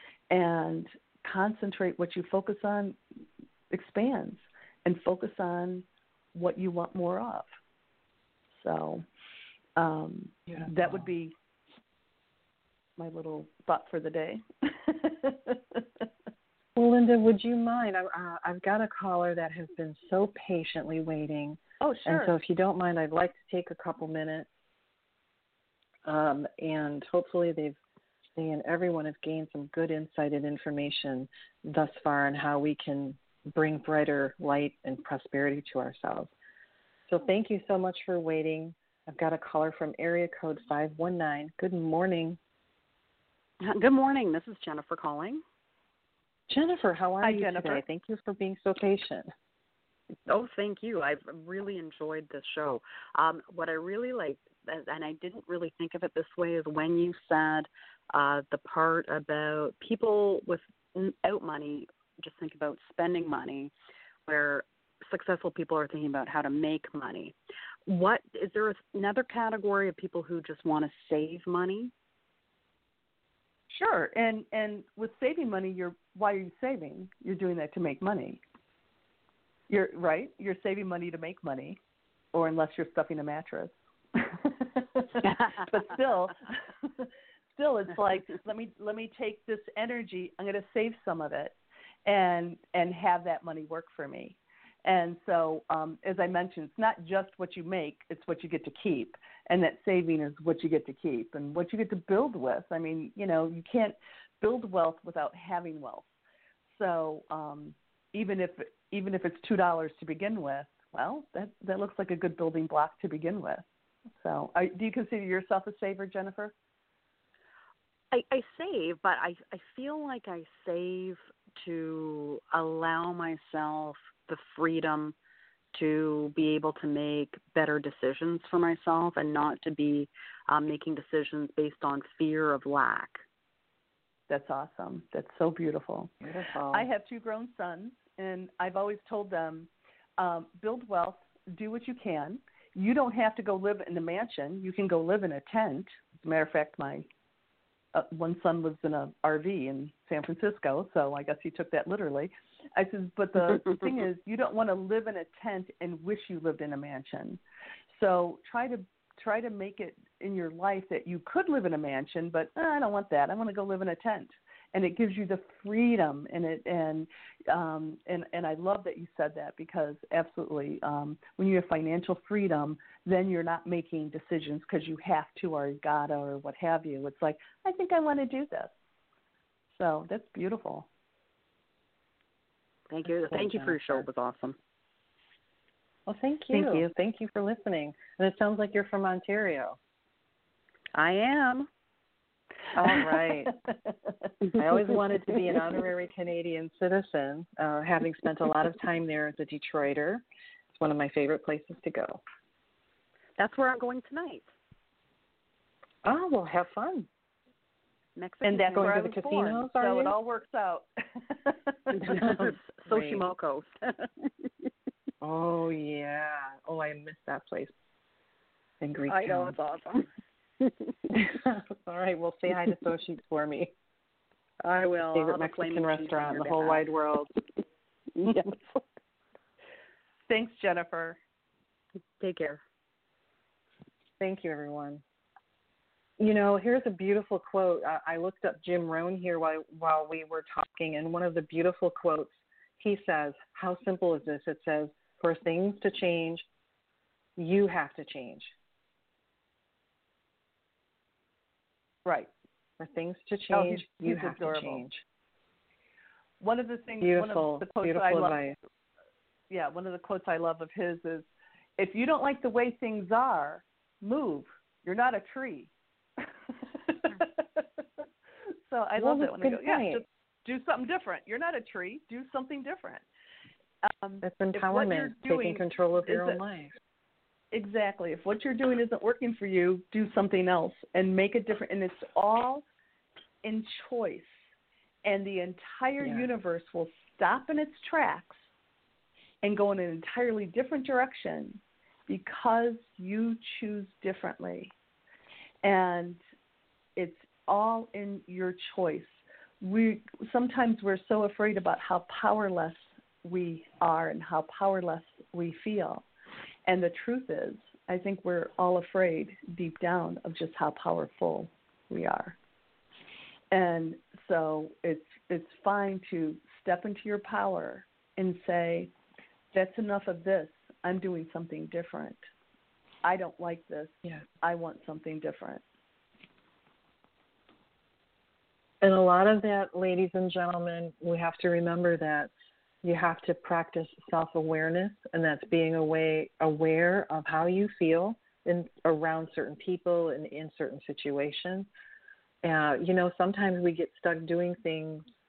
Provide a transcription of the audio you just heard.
and concentrate what you focus on expands and focus on what you want more of. So um, that would be my little thought for the day. Well linda would you mind? I, uh, i've got a caller that has been so patiently waiting. Oh sure and so if you don't mind i'd like to take a couple minutes um, and hopefully they've they and everyone have gained some good insight and information thus far on how we can bring brighter light and prosperity to ourselves. So thank you so much for waiting. I've got a caller from area code 519. Good morning. Good morning. This is Jennifer calling. Jennifer, how are Hi, you Jennifer. today? Thank you for being so patient. Oh, thank you. I've really enjoyed this show. Um, what I really like, and I didn't really think of it this way, is when you said uh, the part about people without money just think about spending money, where successful people are thinking about how to make money. What is there another category of people who just want to save money? Sure. And and with saving money, you're why are you saving? You're doing that to make money. You're right. You're saving money to make money, or unless you're stuffing a mattress. but still, still, it's like let me let me take this energy. I'm going to save some of it, and and have that money work for me. And so, um, as I mentioned, it's not just what you make; it's what you get to keep, and that saving is what you get to keep and what you get to build with. I mean, you know, you can't build wealth without having wealth. So, um, even if even if it's two dollars to begin with, well, that that looks like a good building block to begin with. So, do you consider yourself a saver, Jennifer? I, I save, but I I feel like I save to allow myself the freedom to be able to make better decisions for myself and not to be um, making decisions based on fear of lack. That's awesome. That's so beautiful. Beautiful. I have two grown sons, and I've always told them um, build wealth, do what you can. You don't have to go live in a mansion. You can go live in a tent. As a matter of fact, my uh, one son lives in a RV in San Francisco, so I guess he took that literally. I said, but the thing is, you don't want to live in a tent and wish you lived in a mansion. So try to try to make it in your life that you could live in a mansion, but eh, I don't want that. I want to go live in a tent, and it gives you the freedom and it and um, and and I love that you said that because absolutely, um, when you have financial freedom, then you're not making decisions because you have to or gotta or what have you. It's like I think I want to do this. So that's beautiful. Thank you. Excellent, Thank you for your show. It was awesome. Well, thank you. Thank you. Thank you for listening. And it sounds like you're from Ontario. I am. All right. I always wanted to be an honorary Canadian citizen, uh, having spent a lot of time there as a Detroiter. It's one of my favorite places to go. That's where I'm going tonight. Oh, well, have fun. Mexican. and that's Going where to I the was born, so you? it all works out. Xochimilco. Oh, yeah. Oh, I miss that place in Greek I know town. it's awesome. All right, well, say hi to Soshi for me. I will. Favorite I'll have a flaming Mexican restaurant in the whole wide world. yes. Thanks, Jennifer. Take care. Thank you, everyone. You know, here's a beautiful quote. I, I looked up Jim Rohn here while while we were talking, and one of the beautiful quotes he says, "How simple is this?" It says, "For things to change, you have to change. Right. For things to Oh, change, he's- you he's have adorable. to change." One of the things, Beautiful, one of the quotes I love, advice. yeah, one of the quotes I love of his is, "If you don't like the way things are, move. You're not a tree." so I Well, love it when good go, yeah, just do something different. You're not a tree. Do something different. Um, That's empowerment, taking control of your own it- life. Exactly. If what you're doing isn't working for you, do something else and make it different. And it's all in choice. And the entire Yeah. universe will stop in its tracks and go in an entirely different direction because you choose differently. And it's all in your choice. We sometimes we're so afraid about how powerless we are and how powerless we feel. And the truth is, I think we're all afraid deep down of just how powerful we are. And so it's it's fine to step into your power and say, That's enough of this. I'm doing something different. I don't like this. Yeah. I want something different. And a lot of that, ladies and gentlemen, we have to remember that you have to practice self awareness, and that's being away, aware of how you feel in around certain people and in certain situations. Uh, you know, sometimes we get stuck doing things